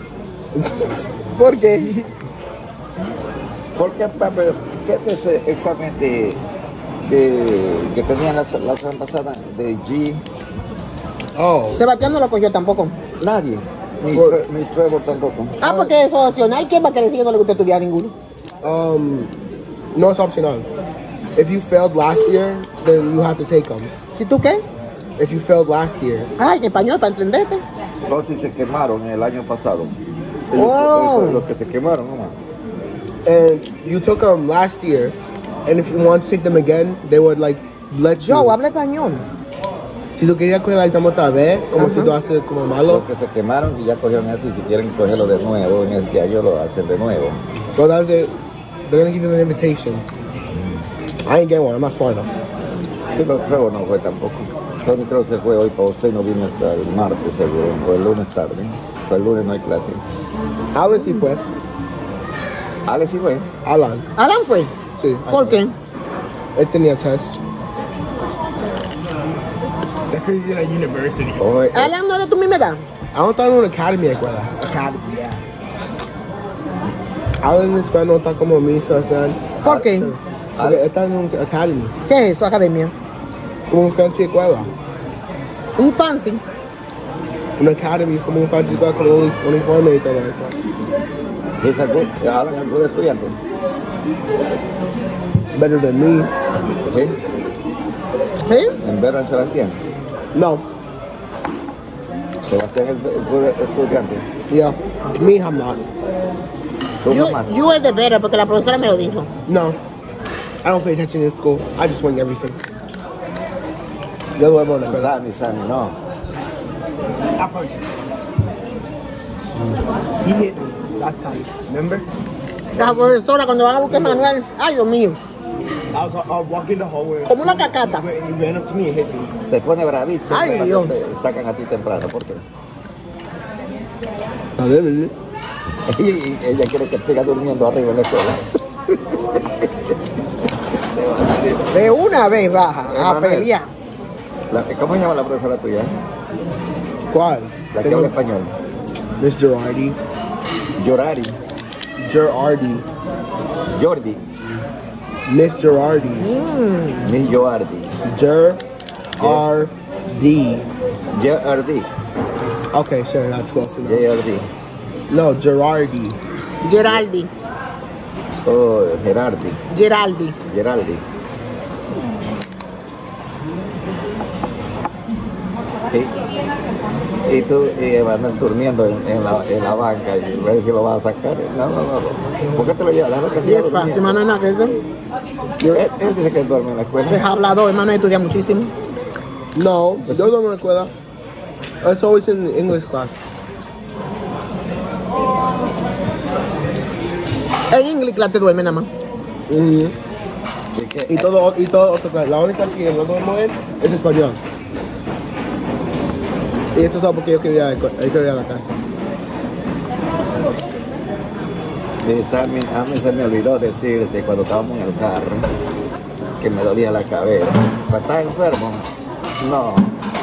¿Por qué? ¿Por qué, Pepe? ¿Qué es ese examen de, de- que tenían la, la semana pasada de G? Oh. Sebastián no lo cogió tampoco. Nadie. Ni, Por- Tre- ni Trevor tampoco. Ah, porque eso es opcional. ¿Quién va a querer decir que no le gusta estudiar a ninguno? Um, no, it's optional. If you failed last year, then you have to take them. ¿Si tú qué? If you failed last year, Ay, en español, para entenderte. Los sí se quemaron el año pasado. Oh. Los, que se quemaron, ¿no? and you took them last year, and if you want to take them again, they would like let you. Yo, habla español. Si tú querías coger el examen otra vez, como Ajá. si tú haces como malo, Los que se quemaron y ya cogieron eso y si quieren cogerlo de nuevo en este año lo hacen de nuevo. well, that's it. They're gonna give you an invitation. I ain't getting one. I'm not smart enough. Sí, pero Trevor no fue tampoco. Tony creo que se fue hoy para usted y no vino hasta el martes seguro, o el lunes tarde. Pues el lunes no hay clase. Alan sí fue. Alex sí fue. Alan. Alan fue. Sí. ¿Por qué? Él tenía test. This is in a university. Eh, Alan no es de tu misma edad. En una academy de escuela. Academy, yeah. Alan escuela no está como mi Sebastián. ¿Por qué? Está en una academy. ¿Qué es eso, academia? Como un fancy escuela. Un fancy. Una academy como un fancy escuela con un uniforme y todo eso. ¿es algún, Alan algún estudiante? Better than me. ¿Sí? ¿Sí? En Vera en Sebastián. No. Sebastián es buen estudiante. Yeah. Me, I'm not. Tú Yo, nomás. yo es de veras, porque la profesora me lo dijo. No. I don't pay attention in school. I just wing everything. Yo duermo en la escuela. Sammy, no. I punched him. He hit me last time. Remember? La profesora, cuando van a buscar a Manuel, ay, Dios mío, I was, I was walking the hallway. como una cacata. He ran up to me and hit me. Se pone bravísimo Ay, Dios. te sacan a ti temprano. ¿Por qué? A ver, ver. Y, ella quiere que siga durmiendo arriba en la escuela. De una vez baja a Manuel. pelear. La- ¿Cómo se llama la profesora tuya? ¿Cuál? La que habla español. Miss Girardi. Llorari. Girardi. Jordi. Miss Girardi. Miss Joardi. J-R-D. Jordi. Okay, sure, that's close enough. Jordi. No, Girardi. Geraldi, Oh, Gerardi. Geraldi. Geraldi. Y, y tú y van durmiendo en, en la, en la banca y a ver si lo vas a sacar. No, no, no. ¿Por qué te lo llevas? Déjalo que Sí, es fácil, hermano, es nada que eso. Él, él dice que él duerme en la escuela. Es hablador, hermano, estudia muchísimo. No, yo duermo en la escuela. It's always in English class. En inglés clase te duerme nada más. Y todo, y todo. La única que no duermo en es español. Y esto es algo porque yo quería, yo quería la casa. eh, Sammy, a mí se me olvidó decirte cuando estábamos en el carro que me dolía la cabeza. ¿Estás enfermo? No,